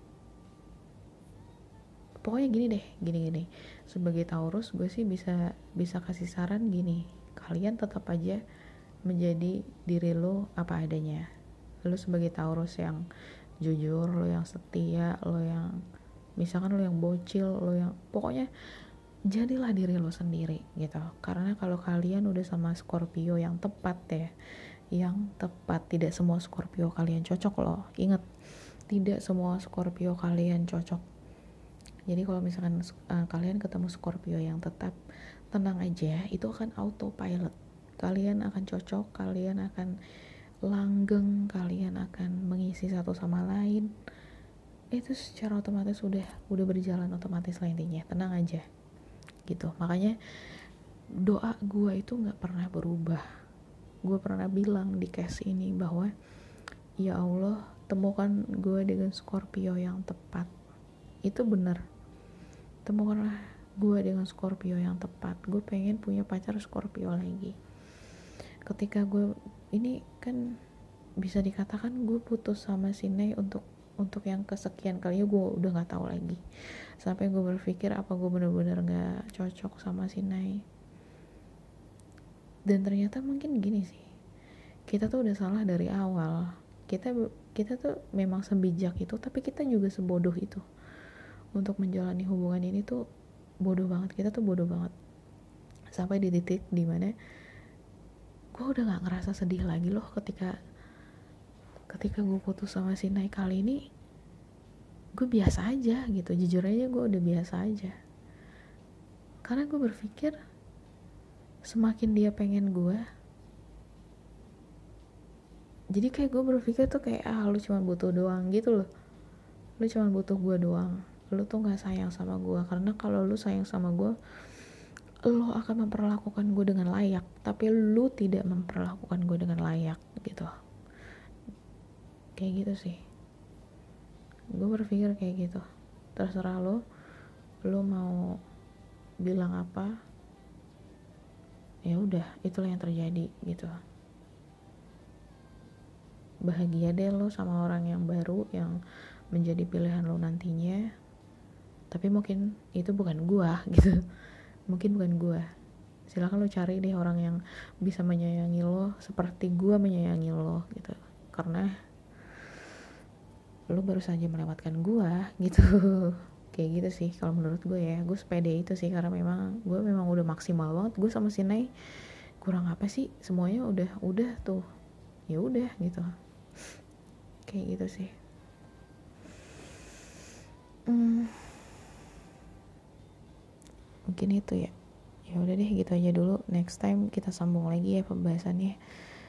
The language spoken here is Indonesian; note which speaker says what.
Speaker 1: pokoknya gini deh gini gini. Sebagai Taurus gue sih bisa bisa kasih saran gini. Kalian tetap aja menjadi diri lo apa adanya. Lu sebagai Taurus yang jujur lo yang setia lo yang misalkan lo yang bocil lo yang pokoknya jadilah diri lo sendiri gitu. Karena kalau kalian udah sama Scorpio yang tepat ya yang tepat tidak semua Scorpio kalian cocok loh. Inget tidak semua Scorpio kalian cocok jadi kalau misalkan uh, kalian ketemu Scorpio yang tetap tenang aja itu akan autopilot. Kalian akan cocok kalian akan langgeng kalian akan mengisi satu sama lain. Itu secara otomatis udah udah berjalan otomatis lah intinya. Tenang aja gitu. Makanya doa gue itu nggak pernah berubah. Gue pernah bilang di case ini bahwa ya Allah temukan gue dengan Scorpio yang tepat. Itu benar temukanlah gue dengan Scorpio yang tepat. Gue pengen punya pacar Scorpio lagi. Ketika gue ini kan bisa dikatakan gue putus sama si Ney untuk untuk yang kesekian kalinya gue udah nggak tahu lagi. Sampai gue berpikir apa gue bener-bener nggak cocok sama si Ney. Dan ternyata mungkin gini sih kita tuh udah salah dari awal. Kita kita tuh memang sebijak itu tapi kita juga sebodoh itu untuk menjalani hubungan ini tuh bodoh banget. Kita tuh bodoh banget. Sampai di titik di mana gue udah gak ngerasa sedih lagi loh ketika ketika gue putus sama si Nai kali ini. Gue biasa aja gitu. Jujur aja gue udah biasa aja. Karena gue berpikir semakin dia pengen gue jadi kayak gue berpikir tuh kayak ah lu cuma butuh doang gitu loh. Lu cuma butuh gue doang lu tuh gak sayang sama gue karena kalau lu sayang sama gue lo akan memperlakukan gue dengan layak. Tapi lu tidak memperlakukan gue dengan layak gitu. Kayak gitu sih. Gue berpikir kayak gitu. Terserah lo lo mau bilang apa ya udah itulah yang terjadi gitu. Bahagia deh lo sama orang yang baru yang menjadi pilihan lo nantinya tapi mungkin itu bukan gua gitu. Mungkin bukan gue silakan lo cari deh orang yang bisa menyayangi lo seperti gue menyayangi lo gitu. Karena lo baru saja melewatkan gue gitu. Kayak gitu sih kalau menurut gue ya. Gue sepede itu sih karena memang gue memang udah maksimal banget. Gue sama si Nay kurang apa sih? Semuanya udah udah tuh. Ya udah gitu. Kayak gitu sih. Hmm, mungkin itu ya. Ya udah deh gitu aja dulu. Next time kita sambung lagi ya pembahasannya.